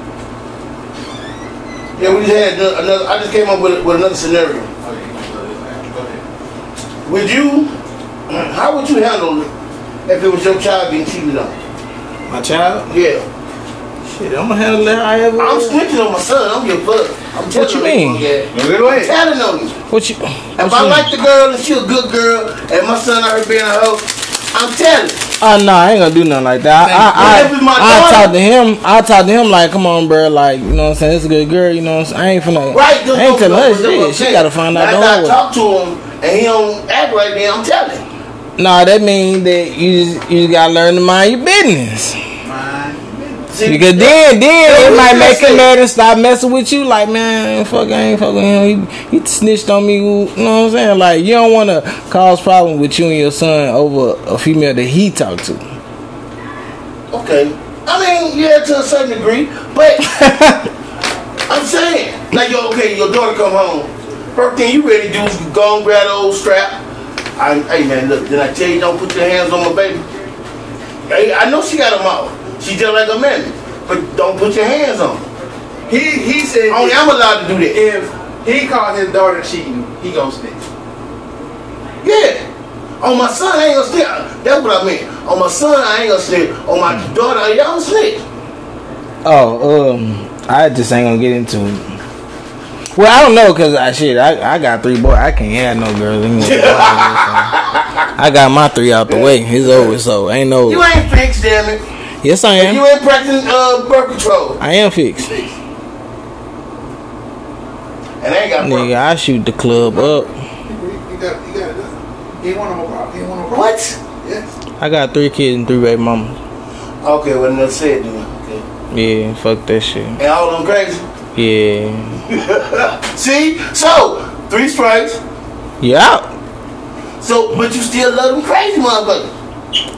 Yeah, we just had the- another. I just came up with, with another scenario. okay, go ahead. Would you? How would you handle it if it was your child getting cheated on? My child? Yeah, Shit, I'm gonna handle that however. I'm snitching on my son. I'm your fuck. I'm telling What you on you, mean? Yeah. No, go I'm ahead. telling on you. What you? If I like the girl and she a good girl, and my son out here being a hoe, I'm telling. Uh, no, I ain't gonna do nothing like that. I, Thank you. I, If it's my I, I daughter- talk to him. I talk to him like, come on, bro. Like, you know what I'm saying? It's a good girl. You know what I'm saying? I ain't finna. Right, I ain't telling her shit. She gotta find out the I hard way. talk to him and he don't act right, then I'm telling. Nah, that means that you just, you just gotta learn to mind your business. See, Because then, then Yeah, it might we make just him said- mad and stop messing with you. Like, man, fuck, I ain't fucking him. He, he snitched on me. You know what I'm saying? Like, you don't want to cause problem with you and your son over a female that he talked to. okay. I mean, yeah, to a certain degree, but I'm saying, like, yo, okay, your daughter come home. First thing you ready to do is you go and grab the old strap. I, hey man, look, did I tell you don't put your hands on my baby? Hey, I know she got a mouth. She just like a man, but don't put your hands on her. He he said Only I'm allowed to do that. if he caught his daughter cheating, he gonna snitch. Yeah. On my son, I ain't gonna snitch. That's what I mean. On my son, I ain't gonna snitch. On my Hmm. daughter, I ain't gonna snitch. Oh, um, I just ain't gonna get into it. Well, I don't know because I shit, I, I got three boys. I can't have no girls. anymore. I got my three out the way. It's over, so ain't You no. ain't fixed, damn it. Yes, I You am. ain't practicing uh, birth control. I am fixed. And I ain't got Nigga, I shoot the club up. You got you got it. He ain't want no more problems. He ain't want no problems. birth- What? Yes. I got three kids and three baby mamas. Okay, well, enough said then. Okay. Yeah, fuck that shit. And all them crazy. Yeah. See? So, three strikes. Yeah. So, but you still love them crazy motherfuckers.